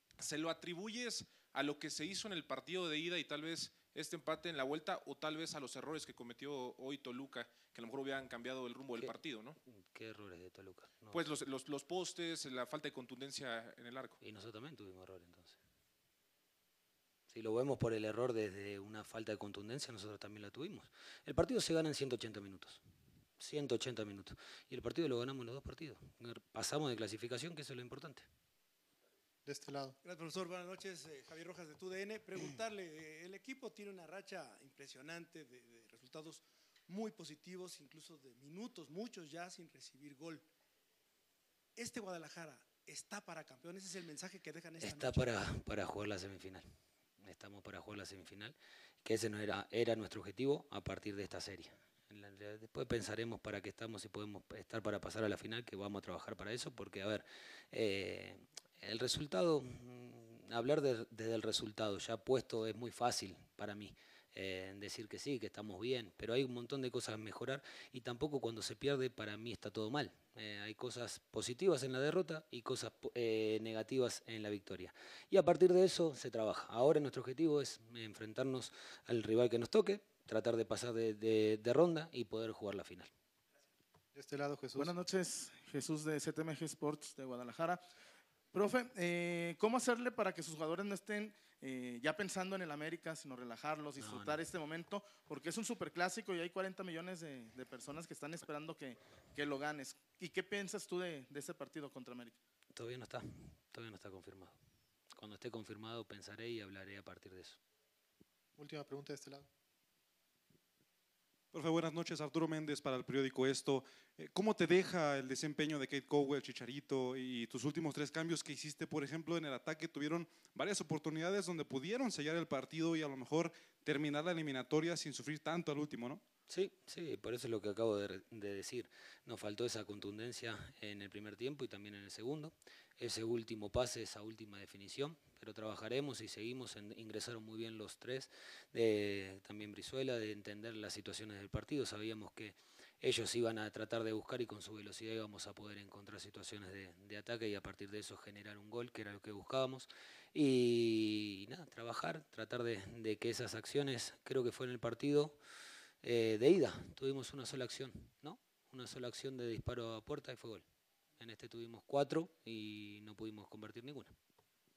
¿se lo atribuyes a lo que se hizo en el partido de ida y tal vez este empate en la vuelta o tal vez a los errores que cometió hoy Toluca, que a lo mejor hubieran cambiado el rumbo del partido, ¿no? ¿Qué errores de Toluca? Pues los, los, postes, la falta de contundencia en el arco. Y nosotros también tuvimos error entonces. Si lo vemos por el error desde una falta de contundencia, nosotros también la tuvimos. El partido se gana en 180 minutos. 180 minutos. Y el partido lo ganamos en los dos partidos. Pasamos de clasificación, que eso es lo importante de este lado. Gracias, profesor. Buenas noches. Eh, Javier Rojas de TUDN. Preguntarle, eh, el equipo tiene una racha impresionante de, resultados muy positivos, incluso de minutos, muchos ya sin recibir gol. Este Guadalajara está para campeón, ese es el mensaje que dejan esta Está Para, para jugar la semifinal. Estamos para jugar la semifinal, que ese no era, era nuestro objetivo a partir de esta serie. Después pensaremos para qué estamos y podemos estar para pasar a la final, que vamos a trabajar para eso, porque, a ver, eh, el resultado, mm, hablar desde el resultado ya puesto es muy fácil para mí. Eh, decir que sí, que estamos bien, pero hay un montón de cosas a mejorar y tampoco cuando se pierde para mí está todo mal. Eh, hay cosas positivas en la derrota y cosas eh, negativas en la victoria. Y a partir de eso se trabaja. Ahora nuestro objetivo es enfrentarnos al rival que nos toque, tratar de pasar de ronda y poder jugar la final. De este lado, Jesús. Buenas noches, Jesús de CTMG Sports de Guadalajara. Profe, eh, ¿cómo hacerle para que sus jugadores no estén eh, ya pensando en el América, sino relajarlos, disfrutar no. este momento? Porque es un superclásico y hay 40 millones de, de personas que están esperando que, que lo ganes. ¿Y qué piensas tú de, de ese partido contra América? Todavía no está, todavía no está confirmado. Cuando esté confirmado pensaré y hablaré a partir de eso. Última pregunta de este lado. Profe, buenas noches. Arturo Méndez para el periódico Esto. Eh, ¿Cómo te deja el desempeño de Kate Cowell, Chicharito y tus últimos tres cambios que hiciste, por ejemplo, en el ataque? Tuvieron varias oportunidades donde pudieron sellar el partido y a lo mejor terminar la eliminatoria sin sufrir tanto al último, ¿no? Sí, sí, por eso es lo que acabo de, de, decir. Nos faltó esa contundencia en el primer tiempo y también en el segundo. Ese último pase, esa última definición, pero trabajaremos y seguimos. En, ingresaron muy bien los tres, de, también Brizuela, de entender las situaciones del partido. Sabíamos que ellos iban a tratar de buscar y con su velocidad íbamos a poder encontrar situaciones de, ataque y a partir de eso generar un gol, que era lo que buscábamos. Y, y nada, trabajar, tratar de, de que esas acciones, creo que fue en el partido eh, de ida tuvimos una sola acción, ¿no? Una sola acción de disparo a puerta y fue gol. En este tuvimos cuatro y no pudimos convertir ninguna.